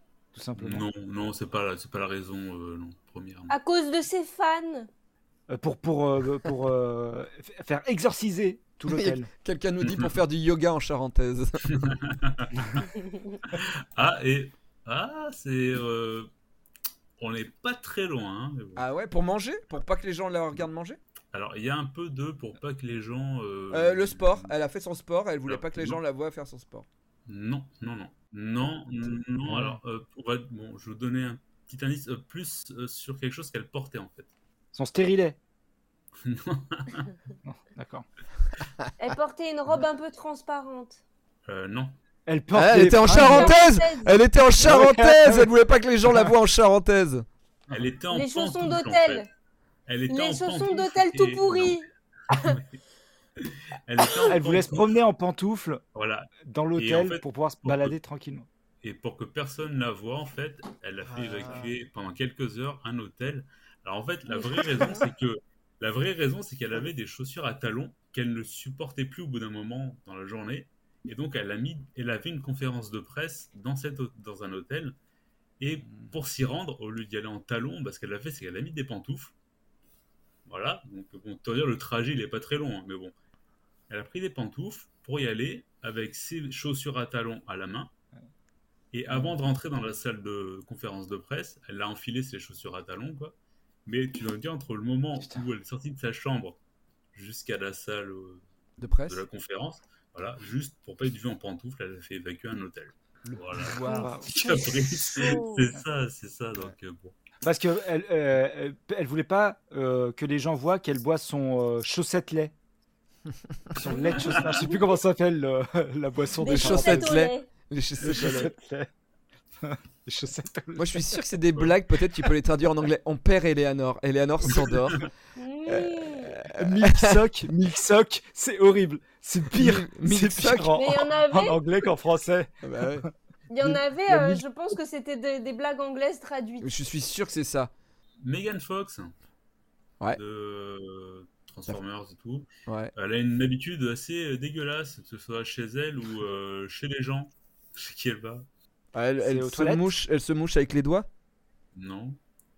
tout simplement. non, non, c'est pas la, c'est pas la raison euh, non, première. À cause de ses fans. Euh, pour pour, euh, pour euh, f- faire exorciser tout l'hôtel. Quelqu'un nous dit pour faire du yoga en charentaise. Ah et ah c'est euh, on n'est pas très loin. hein, mais bon. ah ouais, pour manger Pour pas que les gens la regardent manger Alors il y a un peu de pour pas que les gens. euh, Euh, Le sport. Elle a fait son sport. Elle voulait Alors, pas que les non. gens la voient faire son sport. Non, non, non, non, non. non, Alors euh, on va- bon, je vais vous donner un petit indice euh, plus euh, sur quelque chose qu'elle portait en fait. Son stérilet. Non. Non, D'accord. Elle portait une robe un peu transparente. Euh, non. Elle porte. Ah, elle des était en fringues- charentaise Charentaise. Elle était en charentaise Elle voulait pas que les gens la voient en charentaise Elle était en Les chaussons pantoufles, en d'hôtel. fait. Elle était en Les chaussons pantoufles d'hôtel et- tout pourris. Elle, était en Elle voulait se pantoufles. promener en pantoufles Voilà. dans en l'hôtel fait, pour pouvoir se pour que- balader tranquillement. Et pour que personne la voie, en fait, elle a fait Ah. évacuer pendant quelques heures un hôtel. Alors en fait, la vraie raison, c'est que la vraie raison, c'est qu'elle avait des chaussures à talons qu'elle ne supportait plus au bout d'un moment dans la journée. Et donc, elle a mis, elle a fait une conférence de presse dans cette, hô- dans un hôtel. Et pour s'y rendre, au lieu d'y aller en talons, bah, ce qu'elle a fait, c'est qu'elle a mis des pantoufles. Voilà. Donc, bon, te dire, le trajet, il est pas très long, hein, mais bon. Elle a pris des pantoufles pour y aller avec ses chaussures à talons à la main. Et avant de rentrer dans la salle de conférence de presse, elle a enfilé ses chaussures à talons, quoi. Mais tu vas me dire, entre le moment Putain. où elle est sortie de sa chambre jusqu'à la salle euh, De presse de la conférence, voilà, juste pour pas être vue en pantoufle, elle a fait évacuer un hôtel. Voilà. Waouh. Après, c'est ça, c'est ça. Donc, euh, bon. Parce que elle, euh, elle, elle voulait pas euh, que les gens voient qu'elle boit son euh, chaussette lait. Son lait de chaussette. Je sais plus comment ça s'appelle le- la boisson Des gens. chaussettes au lait. lait. Les Les chaussettes à lait. chaussettes lait. Les chaussettes au lait. Moi je suis sûr que c'est des blagues, peut-être tu peux les traduire en anglais. On perd Eleanor. Eleanor s'endort. Mmh. Milk sock, milk sock, c'est horrible. C'est pire. Milk C'est sock. pire en, Mais il y en en avait, anglais qu'en français. Ah bah ouais. il y en avait la euh, mille- je pense que c'était des, des blagues anglaises traduites. Je suis sûr que c'est ça. Megan Fox, Ouais. de euh, Transformers et tout, Ouais. elle a une habitude assez euh, dégueulasse, que ce soit chez elle ou euh, chez les gens. C'est qui elle va Ah, elle, C'est elle aux se toilettes mouche, elle se mouche avec les doigts Non.